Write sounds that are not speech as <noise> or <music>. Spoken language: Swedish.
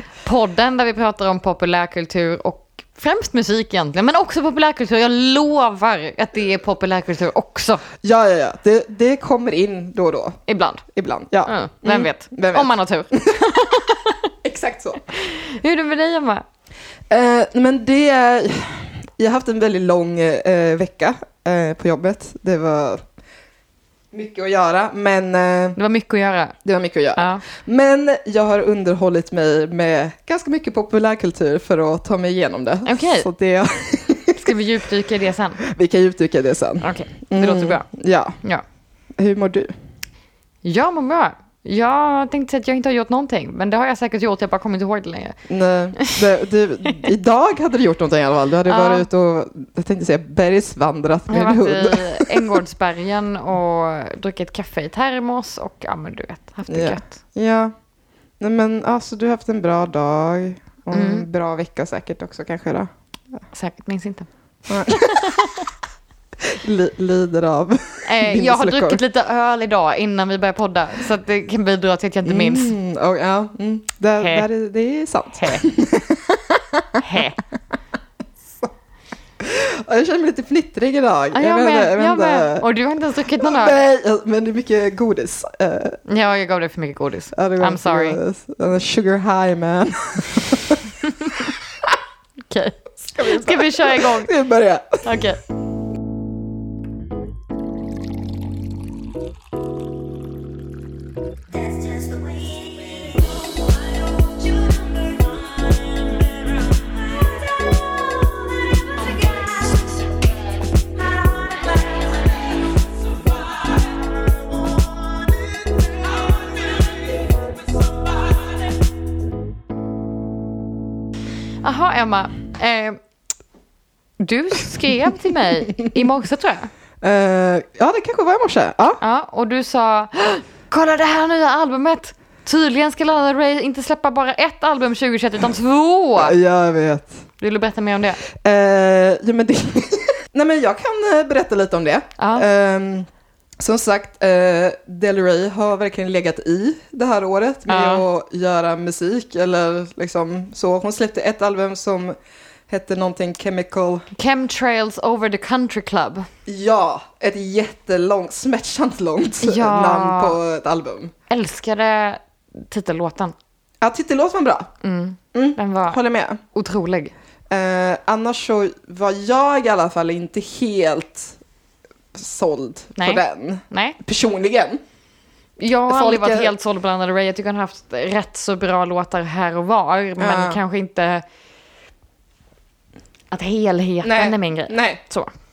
Podden där vi pratar om populärkultur och främst musik egentligen, men också populärkultur. Jag lovar att det är populärkultur också, Ja, ja, ja, det, det kommer in då och då, ibland. ibland. Ja, Mm, vem, Mm, vet? vem vet? Om man har tur. exakt så. <laughs> Hur är det med dig Emma? Eh, men det, jag har haft en väldigt lång eh, vecka eh, på jobbet. Det var mycket att göra, men eh, Det var mycket att göra. det var mycket att göra. Ja. Men jag har underhållit mig med ganska mycket populärkultur för att ta mig igenom det. Okej. Så det, Ska vi djupdyka i det sen? vi kan djupdyka i det sen. Okej, det låter Mm, bra. Ja. Ja. Hur mår du? Jag mår bra. Jag tänkte säga att jag inte har gjort någonting, men det har jag säkert gjort. Jag bara kommer inte ihåg det längre. Nej, det, du, idag hade du gjort någonting i alla fall. Du hade Ja. varit ute och, jag tänkte säga bergsvandrat med Jag din har hund. varit i <laughs> Änggårdsbergen och druckit kaffe i termos och ja men du vet, haft det Ja. gött. Ja, Nej, men alltså du har haft en bra dag och en Mm. bra vecka säkert också kanske då. Säkert, minns inte. Li- lider av. Eh, jag har Minnesluckor. druckit lite öl idag innan vi började podda så att det kan bidra till att jag inte minns. Mm, och, ja, mm, det, Hej. där är, det är sant. He. <laughs> He. Ja, Jag känner mig lite fnittrig idag. Ja, jag vet inte, med, jag, vet inte. med. Och du har inte ens druckit någon öl. Nej, jag- men det är mycket godis. Eh, Ja, jag gav dig för mycket godis. ja, det var I'm mycket sorry. godis. I'm a Sugar high man. <laughs> Okej. Ska vi köra igång? Ska vi börja? Okej. That's just the way it is. I want you number one. Jaha, Emma. Eh, du skrev till mig i morse tror jag. Eh, ja, det kanske var i morse. Ja. Ja, och du sa "Åh, kolla det här nya albumet. Tydligen ska Lana Del Rey inte släppa bara ett album 2021 utan två. Jag vet. Vill du berätta mer om det? Eh, jo, men det... <laughs> Nej, men jag kan eh, berätta lite om det. Ja. Ehm, som sagt, eh, Del Rey har verkligen legat i det här året med Ja. att göra musik eller liksom så. Hon släppte ett album som hette någonting Chemical. Chemtrails over the country club. Ja, ett jättelångt, smärtsamt långt eh, <laughs> Ja. namn på ett album. Älskade titellåten. Ja, titellåten var bra. Mm. Mm. Den var Håller med. otrolig. Eh, annars så var jag i alla fall inte helt såld Nej. på den. Nej, Personligen. jag har Folk aldrig varit är- helt såld på Lana Del Rey. Jag tycker hon har haft rätt så bra låtar här och var, men Ja. kanske inte att helheten Nej. är min grej. Nej, Så.